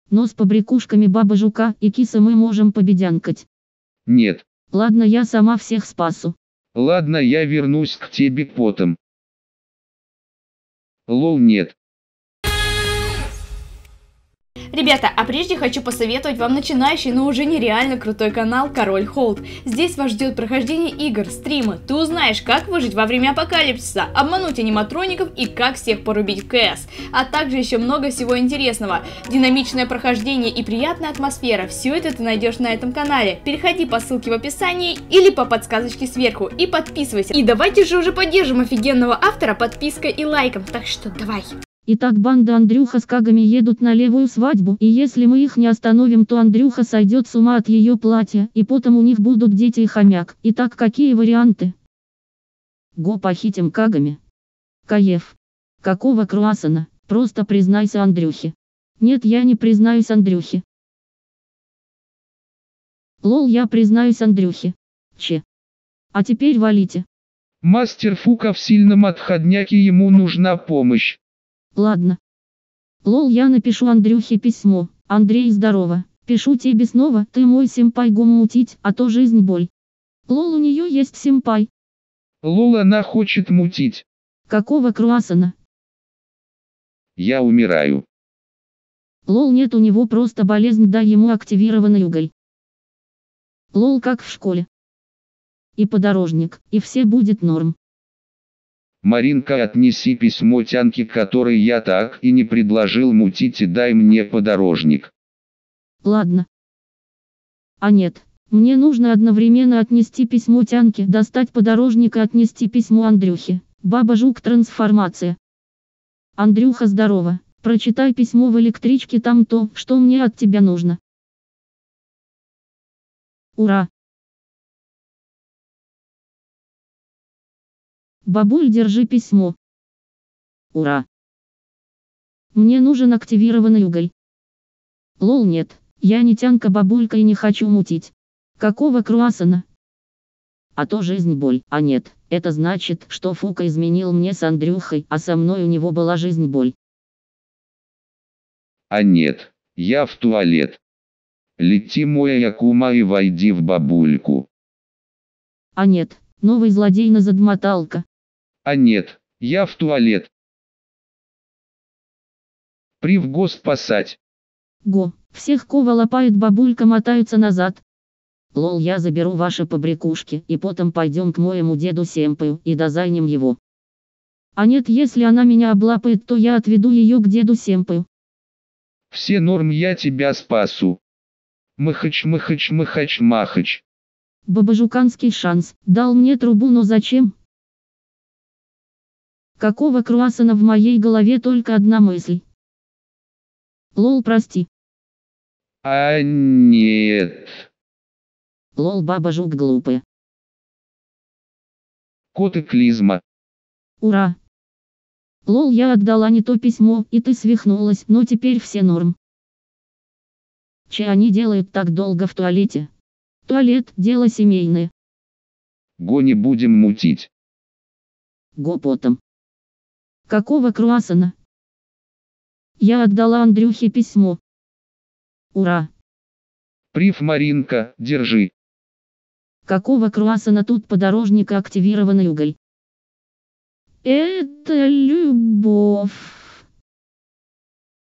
Но с побрякушками баба жука и киса мы можем победянкать. нет. Ладно, я сама всех спасу. Ладно, я вернусь к тебе потом. Лол нет. Ребята, а прежде хочу посоветовать вам начинающий, но уже нереально крутой канал Король Холд. Здесь вас ждет прохождение игр, стримы, ты узнаешь, как выжить во время апокалипсиса, обмануть аниматроников и как всех порубить в КС, а также еще много всего интересного. Динамичное прохождение и приятная атмосфера, все это ты найдешь на этом канале. Переходи по ссылке в описании или по подсказочке сверху и подписывайся. И давайте же уже поддержим офигенного автора подпиской и лайком, так что давай. Итак, банда Андрюха с Кагами едут на левую свадьбу, и если мы их не остановим, то Андрюха сойдет с ума от ее платья, и потом у них будут дети и хомяк. Итак, какие варианты? Го похитим Кагами. Каев. Какого круассана? Просто признайся Андрюхе. Нет, я не признаюсь Андрюхе. Лол, я признаюсь Андрюхе. Че. А теперь валите. Мастер Фука в сильном отходняке ему нужна помощь. Ладно. Лол, я напишу Андрюхе письмо. Андрей, здорово. Пишу тебе снова, ты мой симпай гум мутить, а то жизнь боль. Лол, у нее есть симпай. Лол она хочет мутить. Какого круассана? Я умираю. Лол, нет у него просто болезнь, дай ему активированный уголь. Лол, как в школе. И подорожник, и все будет норм. Маринка отнеси письмо тянке, который я так и не предложил мутить и дай мне подорожник. Ладно. А нет, мне нужно одновременно отнести письмо Тянке, достать подорожник и отнести письмо Андрюхе. Баба Жук трансформация. Андрюха здорово, прочитай письмо в электричке там то, что мне от тебя нужно. Ура! Бабуль, держи письмо. Ура! Мне нужен активированный уголь. Лол нет, я не тянка бабулька и не хочу мутить. Какого круассана? А то жизнь боль, а нет, это значит, что Фука изменил мне с Андрюхой, а со мной у него была жизнь боль. А нет, я в туалет. Лети моя Якума и войди в бабульку. А нет, новый злодей на задмоталка. А нет, я в туалет. Привго спасать. Го, всех кого лопают бабулька мотаются назад. Лол, я заберу ваши побрякушки, и потом пойдем к моему деду Семпаю, и дозайнем его. А нет, если она меня облапает, то я отведу ее к деду Семпаю. Все норм я тебя спасу. Махач, махач, махач, махач. Бабажуканский шанс, дал мне трубу, но зачем? Какого круассана в моей голове только одна мысль. Лол, прости. А нет. Лол, баба жук глупая. Кот и клизма. Ура. Лол, я отдала не то письмо, и ты свихнулась, но теперь все норм. Че они делают так долго в туалете? Туалет – дело семейное. Го не будем мутить. Го потом. Какого круассана? Я отдала Андрюхе письмо. Ура. Прив Маринка, держи. Какого круассана тут подорожника активированный уголь? Это любовь.